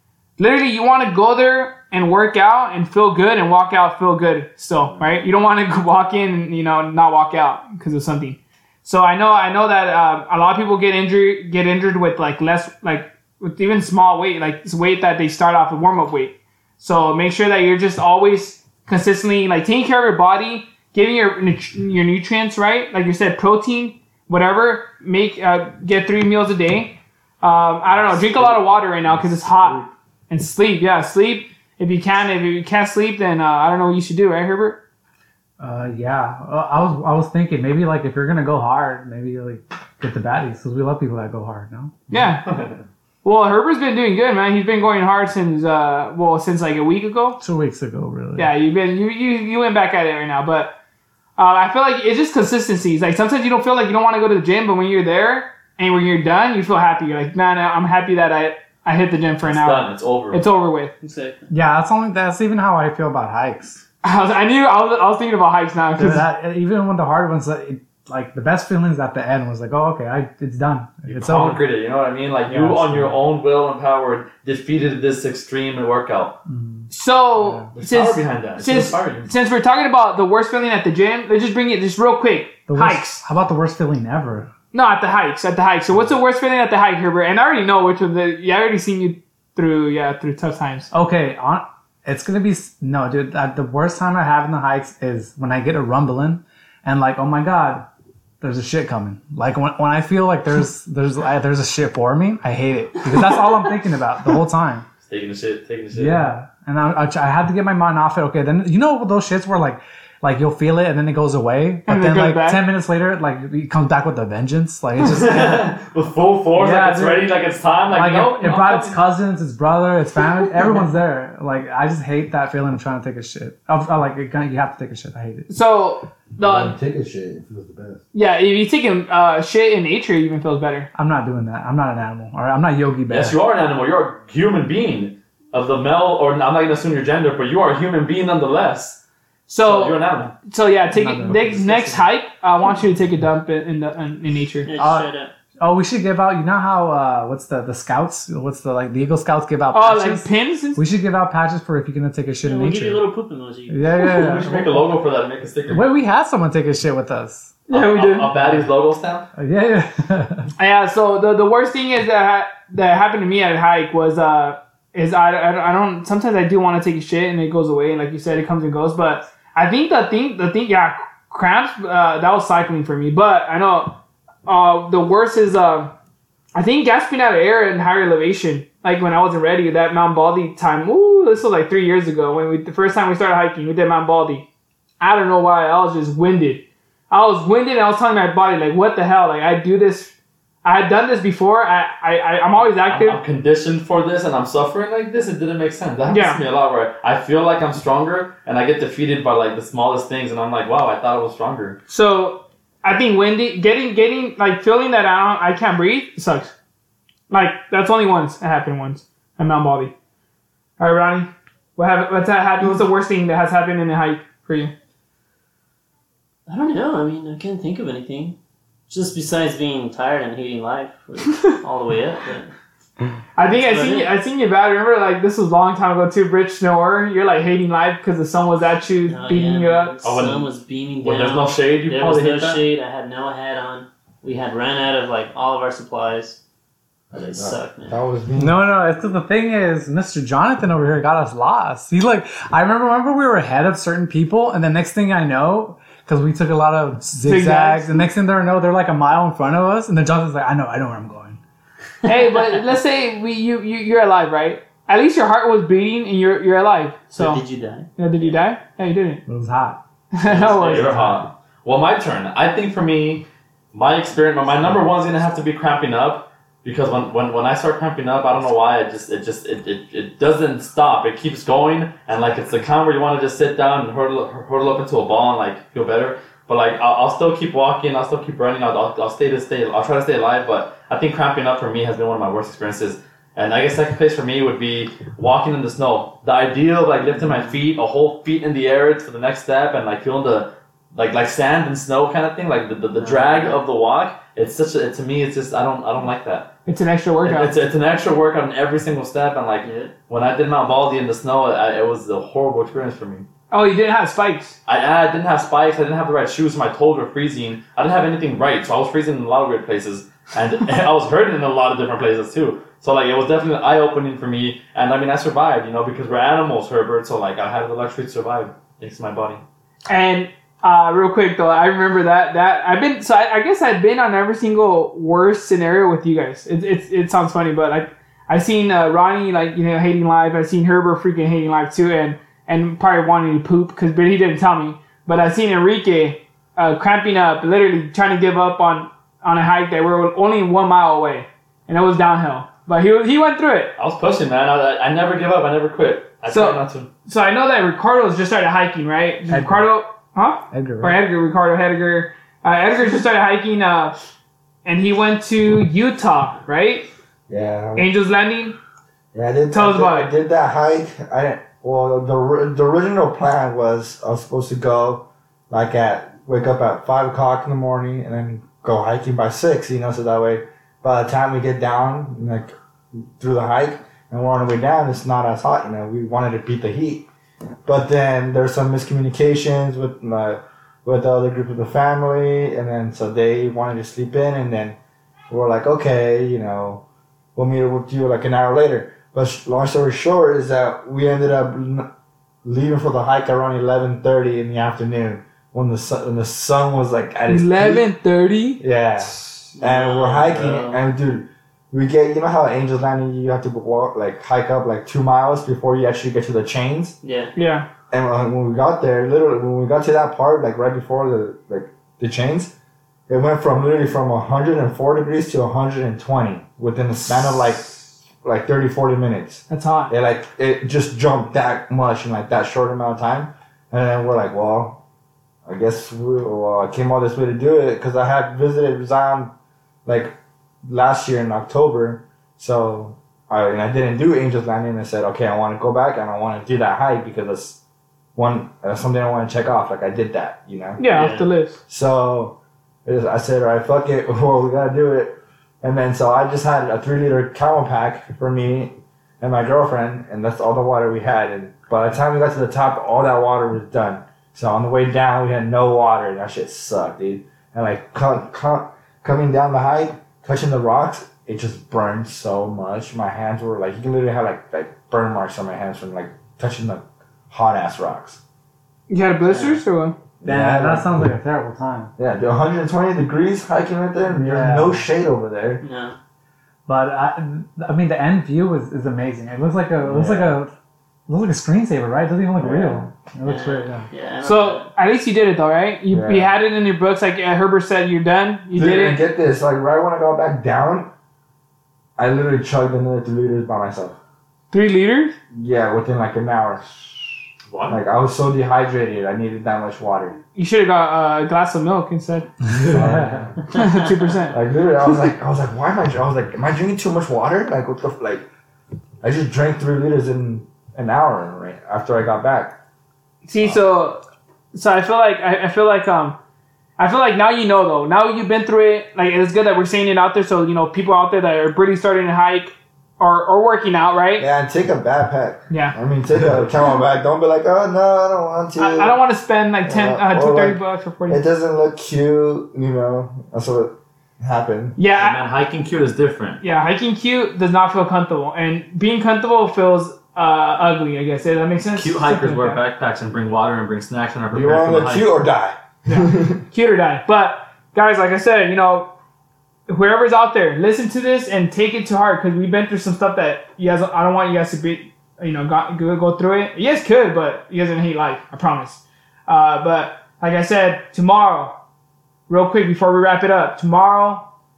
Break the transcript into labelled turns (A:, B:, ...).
A: Literally, you want to go there and work out and feel good, and walk out feel good still, right? You don't want to walk in and you know not walk out because of something. So I know I know that uh, a lot of people get injured get injured with like less like with even small weight like it's weight that they start off with warm up weight. So make sure that you're just always consistently like taking care of your body, getting your your nutrients right. Like you said, protein, whatever. Make uh, get three meals a day. Um, I don't know. Drink a lot of water right now because it's hot. And sleep, yeah, sleep. If you can, if you can't sleep, then uh, I don't know what you should do, right, Herbert?
B: Uh, yeah. Uh, I was I was thinking maybe like if you're gonna go hard, maybe like get the baddies because we love people that go hard. No.
A: Yeah. Well, Herbert's been doing good, man. He's been going hard since uh, well, since like a week ago.
B: Two weeks ago, really.
A: Yeah, you've been you you, you went back at it right now, but uh, I feel like it's just consistency. It's like sometimes you don't feel like you don't want to go to the gym, but when you're there and when you're done, you feel happy. You're like, nah, nah, I'm happy that I I hit the gym for an
C: It's
A: hour.
C: done. It's over.
A: It's over with.
D: Exactly.
B: Yeah, that's only that's even how I feel about hikes.
A: I, was, I knew I was, I was thinking about hikes now
B: Because
A: because
B: even when the hard ones, like, it, like the best feelings at the end was like, oh, okay, I, it's done.
C: You
B: It's over.
C: conquered it. You know what I mean? Like you,
B: Yeah,
C: on your
B: so-
C: own will and power, defeated this extreme workout.
B: Mhm.
A: so
C: There's
A: since
C: power behind that.
A: Since
C: inspiring.
A: since we're talking about the worst feeling at the gym, let's just bring it just real quick.
B: The worst-
A: hikes.
B: How about the worst feeling ever?
A: No, at the hikes. At the hikes. So what's the worst feeling at the hike, Herbert? And I already know which of the. Yeah, I already seen you through. Yeah, through tough times.
B: Okay, on it's gonna be no, dude. Uh, the worst time I have in the hikes is when I get a rumbling, and like, oh my god, there's a shit coming. Like when, when I feel like there's there's uh, there's a shit for me, I hate it because that's all I'm thinking about the whole time.
C: It's taking the shit. Taking the shit.
B: Yeah, and I, I, I had to get my mind off it. Okay, then you know those shits were like like you'll feel it and then it goes away, but
A: And
B: then like
A: back.
B: ten minutes later, like it comes back with a vengeance. Like it's just
C: With full force,
B: Yeah,
C: like it's
B: dude.
C: ready, like it's time. Like,
B: like
C: no,
B: it, it
C: no,
B: brought
C: I'm
B: its cousins, its brother, its family, everyone's there. Like I just hate that feeling of trying to take a shit. Of, of, like it, kinda- you have to take a shit. I hate it.
A: So the
E: take a shit. It feels the best.
A: yeah, if you taking uh, shit in nature, it even feels better.
B: I'm not doing that. I'm not an animal. All right, I'm not Yogi Bear.
C: Yes, you are an animal. You're a human being. of the male, or I'm not gonna assume your gender, but you are a human being nonetheless.
A: So,
C: you're an animal.
A: so yeah, take it, next next hike. I want you to take a dump in, in the in, in nature.
D: Yeah,
B: Uh. Oh, we should give out. You know how uh, what's the the scouts? What's the like the Eagle Scouts give out
A: Oh,
B: patches?
A: like pins. And
B: we should give out patches for if you're gonna take a shit
D: Yeah,
B: in
D: we'll give you a little poop emoji.
B: Yeah, yeah,
C: We should make a logo for that and make a sticker.
B: Wait, we had someone take a shit with us.
A: yeah, we
C: a,
A: did.
C: A, a baddie's logo stamp.
B: Uh, Yeah, yeah.
A: Yeah. So the the worst thing is that ha- that happened to me at a hike was uh is I, I, I don't sometimes I do want to take a shit and it goes away and like you said it comes and goes but I think the thing the thing yeah cramps uh, that was cycling for me but I know uh the worst is uh I think gasping out of air in higher elevation like when I wasn't ready that Mount Baldy time ooh this was like three years ago when we the first time we started hiking we did Mount Baldy. I don't know why I was just winded. I was winded I was telling my body like what the hell like I do this I had done this before. I, I, I I'm always active.
C: I'm, I'm conditioned for this and I'm suffering like this. It didn't make sense. That happens
A: Yeah.
C: to me a lot where I feel like I'm stronger and I get defeated by like the smallest things and I'm like, wow, I thought I was stronger.
A: So I think Wendy getting, getting like feeling that I don't, I can't breathe sucks. Like that's only once. It happened once at Mount Baldy. All right, Ronnie, what have, what's that happened? What's the worst thing that has happened in the hike for you?
D: I don't know. I mean, I can't think of anything. Just besides being tired and hating life all the way up. But
A: I think I seen you. I seen you bad. Remember, like this was a long time ago too. Bridge to Nowhere, you're like hating life because the sun was at you,
D: oh,
A: beating
D: yeah,
A: you up.
C: Oh,
D: The
C: when-
D: sun was beaming
C: When
D: down.
C: there's no shade, you
D: there was
C: probably
D: no
C: hate that.
D: shade. I had no hat on. We had ran out of like all of our supplies. But it sucked, man.
E: That was me.
B: No, no. It's the thing is, Mr. Jonathan over here got us lost. He like, I remember, remember we were ahead of certain people, and the next thing I know, because we took a lot of zigzags,
A: Zigzags.
B: the next thing they know, they're like a mile in front of us, and then Jonathan's like, I know, I know where I'm going.
A: hey, but let's say we you, you you're alive, right? At least your heart was beating and you're you're alive.
D: So
A: So
D: did you die?
A: yeah, did you die? Yeah, you didn't.
B: It was hot.
A: no worries.
C: You're hot. Well, my turn. I think for me, my experience, my number one is gonna have to be cramping up because when, when, when I start cramping up, I don't know why it just it just it, it, it doesn't stop. It keeps going and like it's the kind where you want to just sit down and hurtle hurtle up into a ball and like feel better. But like I'll, I'll still keep walking. I'll still keep running. I'll, I'll, I'll stay to stay. I'll try to stay alive. But I think cramping up for me has been one of my worst experiences. And I guess second place for me would be walking in the snow. The idea of like lifting my feet, a whole feet in the air for the next step, and like feeling the like like sand and snow kind of thing, like the, the, the drag of the walk. It's such a to me. It's just I don't I don't like that.
A: It's an extra workout.
C: It's it's an extra workout on every single step, and like
D: Yeah.
C: when I did Mount Baldy in the snow, I, it was a horrible experience for me.
A: oh, you didn't have spikes.
C: I, I didn't have spikes. I didn't have the right shoes. My toes were freezing. I didn't have anything right, so I was freezing in a lot of weird places, and I was hurting in a lot of different places too. So like it was definitely eye opening for me, and I mean I survived, you know, because we're animals, Herbert. So like I had the luxury to survive thanks to my body.
A: And uh, real quick though, I remember that that I've been so I, I guess I've been on every single worst scenario with you guys. It it, it sounds funny, but I I've seen uh, Ronnie like you know hating life. I've seen Herbert freaking hating life too, and and probably wanting to poop because but he didn't tell me. But I've seen Enrique uh, cramping up, literally trying to give up on on a hike that we're only one mile away, and it was downhill. But he he went through it.
C: I was pushing, man. I, I, I never give up. I never quit. I
A: So-
C: not to.
A: So I know that Ricardo's just started hiking, right?
B: Edgar.
A: Ricardo, huh?
B: Edgar,
A: or? Edgar, Ricardo Edgar. Uh, Edgar just started hiking, uh, and he went to Utah, right?
E: Yeah.
A: Angels Landing.
E: Yeah, I did.
A: Tell
E: I
A: us
E: did,
A: about
E: I
A: it.
E: did that hike. I well, the the original plan was I was supposed to go like at wake up at five o'clock in the morning and then go hiking by six. You know, so that way by the time we get down like through the hike and we're on the way down, it's not as hot. You know, we wanted to beat the heat, but then there's some miscommunications with my with the other group of the family, and then so they wanted to sleep in, and then we're like, okay, you know, we'll meet with you like an hour later. But sh- long story short is that we ended up leaving for the hike around eleven thirty in the afternoon when the sun when the sun was like at its.
A: Eleven thirty.
E: Yeah, and we're hiking, and dude, we get you know how Angels Landing you have to walk like hike up like two miles before you actually get to the chains.
D: Yeah.
A: Yeah.
E: And uh, when we got there, literally when we got to that part, like right before the like the chains, it went from literally from 104 degrees to 120 within the span of like like 30 40 minutes.
A: That's hot.
E: It like it just jumped that much in like that short amount of time, and then we're like, well, I guess we well I came all this way to do it because I had visited Zion like last year in October, so I, and I didn't do Angels Landing. I said, okay, I want to go back and I want to do that hike because that's one that's something I want to check off. Like I did that, you know.
A: Yeah,
D: Yeah.
A: off the list.
E: So I said, all right, fuck it, well, we gotta do it. And then so I just had a three liter CamelBak for me and my girlfriend, and that's all the water we had. And by the time we got to the top, all that water was done. So on the way down, we had no water, and that shit sucked, dude. And like co- co- coming down the hike, touching the rocks, it just burned so much. My hands were like, you can literally have like like burn marks on my hands from like touching the hot ass rocks.
A: You had blisters or what?
B: Damn,
E: Yeah.
B: that sounds like a terrible time.
E: Yeah, the 120 degrees hiking right there. and There's
B: Yeah.
E: no shade over there.
D: No.
B: But I, I mean, the end view is, is amazing. It looks like a it looks like a it looks like a screensaver, right? It doesn't even look
E: Yeah.
B: real. It looks
D: yeah.
B: great. Yeah.
D: Yeah.
A: So at least you did it though, right? You, you had it in your books, like uh, Herbert said, you're done. You
E: Dude,
A: did
E: and
A: it.
E: get this, like right when I got back down, I literally chugged another two liters by myself.
A: Three liters.
E: Yeah, within like an hour.
C: What?
E: Like I was so dehydrated, I needed that much water.
A: You should have got uh, a glass of milk instead. Two percent.
E: Like literally, I was like, I was like, why am I? I was like, am I drinking too much water? Like what the like? I just drank three liters in an hour right after I got back.
A: See, so so I feel like I, I feel like um I feel like now you know though. Now you've been through it. Like it's good that we're saying it out there, so you know people out there that are pretty starting to hike or or working out, right?
E: Yeah, and take a backpack.
A: Yeah.
E: I mean, take a CamelBak. Don't be like, oh no, I don't want to.
A: I, I don't want to spend like 10,
E: Yeah,
A: uh,
E: or
A: 30
E: like-
A: bucks for 40.
E: It doesn't look cute, you know. That's what happened.
A: Yeah,
C: man, hiking cute is different.
A: yeah, hiking cute does not feel comfortable, and being comfortable feels uh, ugly. I guess Does that makes sense.
C: Cute hikers
A: like
C: wear
A: that.
C: backpacks and bring water and bring snacks and are
E: You
C: prepared
E: want
C: for
E: to
C: the
E: look
C: hike.
E: cute or die?
A: cute or die. But guys, like I said, you know, whoever's out there, listen to this and take it to heart because we've been through some stuff that you guys. I don't want you guys to be, you know, go, go, go through it. You guys could, but you guys gonna hate life. I promise. Uh, but like I said, tomorrow, real quick before we wrap it up, tomorrow.